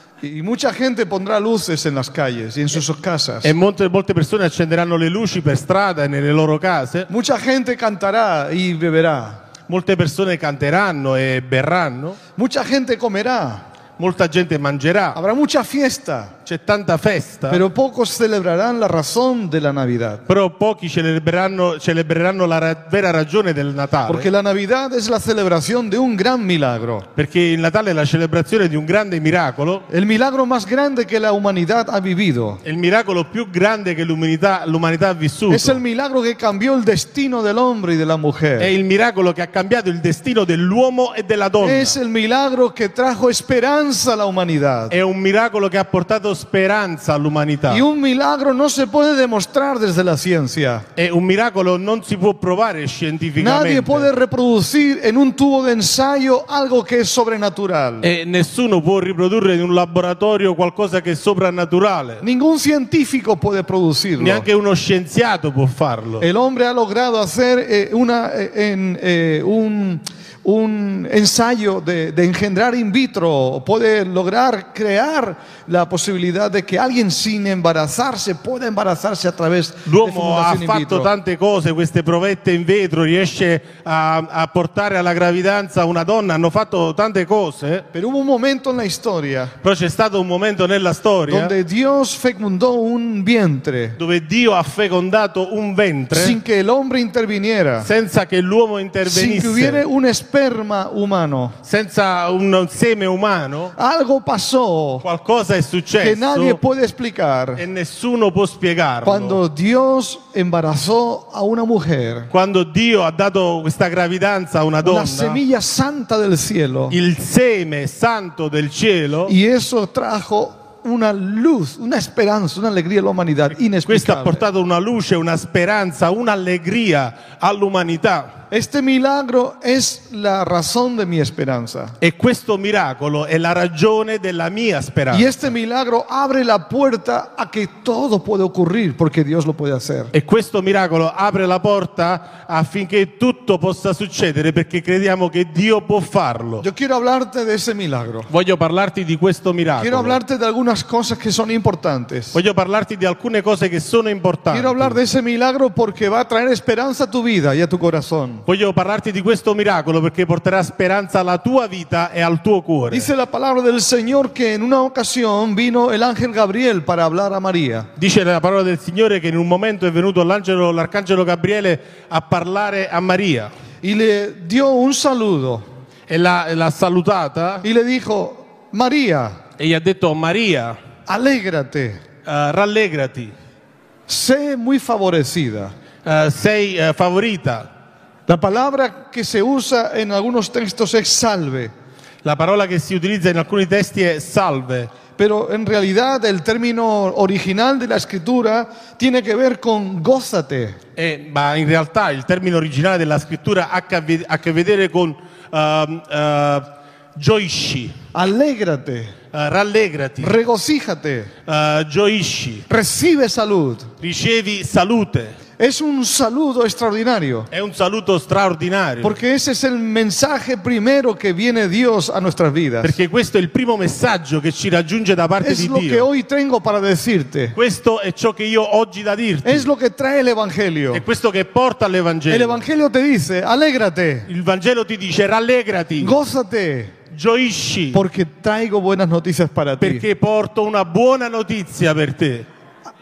y mucha gente pondrá luces en las calles y en sus casas. e molte, molte persone accenderanno le luci per strada e nelle loro case. Mucha gente cantará y beberá. Molte persone canteranno e berranno. Mucha gente comerá. Molta gente mangerà. Habrá mucha fiesta, C'è tanta festa. pero pocos celebrarán la razón de la Navidad. Però pochi celebreranno, celebreranno la ra- vera ragione del Natale. Porque la Navidad es la celebración de un gran milagro. Perché il Natale è la celebrazione di un grande miracolo. El milagro más grande que la humanidad ha vivido. È il miracolo più grande che l'umanità, l'umanità ha vissuto. Es el milagro que cambió el destino del hombre y de la mujer. È il miracolo che ha cambiato il destino dell'uomo e della donna. Es el milagro que trajo esperanza a la humanidad. È un miracolo che ha portato speranza all'umanità. Y un milagro no se puede demostrar desde la ciencia. È un miracolo non si può provare Nadie scientificamente. puede reproducir en un tubo de ensayo algo que es sobrenatural. E nessuno può riprodurre in un laboratorio qualcosa che è soprannaturale. Ningún científico puede producirlo. Neanche uno scienziato può farlo. El hombre ha logrado hacer eh, una, eh, en, eh, un, un ensayo de, de engendrar in vitro. Puede lograr crear la posibilidad de que alguien sin embarazarse pueda embarazarse a través de L'uomo ha fecundación in fatto vitro. tante cose, queste provette in vetro, riesce a, a portare alla gravidanza una donna, hanno fatto tante cose. Pero hubo un momento en la historia Però c'è stato un momento nella storia donde Dios fecundó un vientre dove Dio ha fecondato un ventre sin que el hombre interviniera, senza che l'uomo sin que hubiera intervenisse, un esperma humano. senza un seme umano. Algo pasó Qualcosa è que nadie successo puede explicar e nessuno può spiegarlo. cuando Dios embarazó a una mujer, Quando Dio ha dato questa gravidanza a una la donna, semilla santa del cielo, il seme santo del cielo, y eso trajo una luz, una esperanza, una alegría a la humanidad questo ha inexplicable. portato una luce, una speranza, un'allegria all'umanità. Este milagro es la razón de mi esperanza. E questo miracolo è la ragione della mia Y speranza. este milagro abre la puerta a que todo puede ocurrir porque Dios lo puede hacer. E questo miracolo apre la porta affinché tutto possa succedere perché crediamo che Dio può farlo. Yo quiero hablarte de ese milagro. Voglio parlarti di questo Quiero miracolo. hablarte de algunas cosas que son importantes. Voglio parlarti di alcune cose che sono importanti. Quiero hablar de ese milagro porque va a traer esperanza a tu vida y a tu corazón. Voglio parlarti di questo miracolo perché porterà speranza alla tua vita e al tuo cuore. Dice la palabra del Señor que en una ocasión vino el ángel Gabriel para hablar a María. Dice la parola del Signore che in un momento è venuto l'angelo- l'arcangelo Gabriele a parlare a Maria y le dio un saludo e l'ha, l'ha salutata y le dijo, María, e gli ha detto Maria, alégrate, eh, rallegrati, sé muy favorecida. eh, sei eh, favorita. La palabra que se usa en algunos textos es salve, La parola che si utilizza in alcuni testi è salve, pero en realidad el término original de la escritura tiene que ver con gózate. eh, ma in realtà il termine originale della scrittura ha a che ve- ha a che vedere con ehm, eh, gioisci, Alégrate, eh, rallegrati, regocíjate, eh, gioisci, recibe salud. ricevi salute. Es un saludo extraordinario, È un saluto straordinario. porque ese es el mensaje primero que viene Dios a nuestras vidas. Perché questo è il primo messaggio che ci raggiunge da parte Es di lo que Dio. hoy tengo para decirte. Questo è ciò che io ho oggi da dirti. Es lo que trae el Evangelio. È questo che porta El all'Evangelo. Evangelio te dice, alégrate, Il Vangelo ti dice rallegrati, gózate, gioisci, porque traigo buenas noticias para ti. perché porto una buona notizia per te.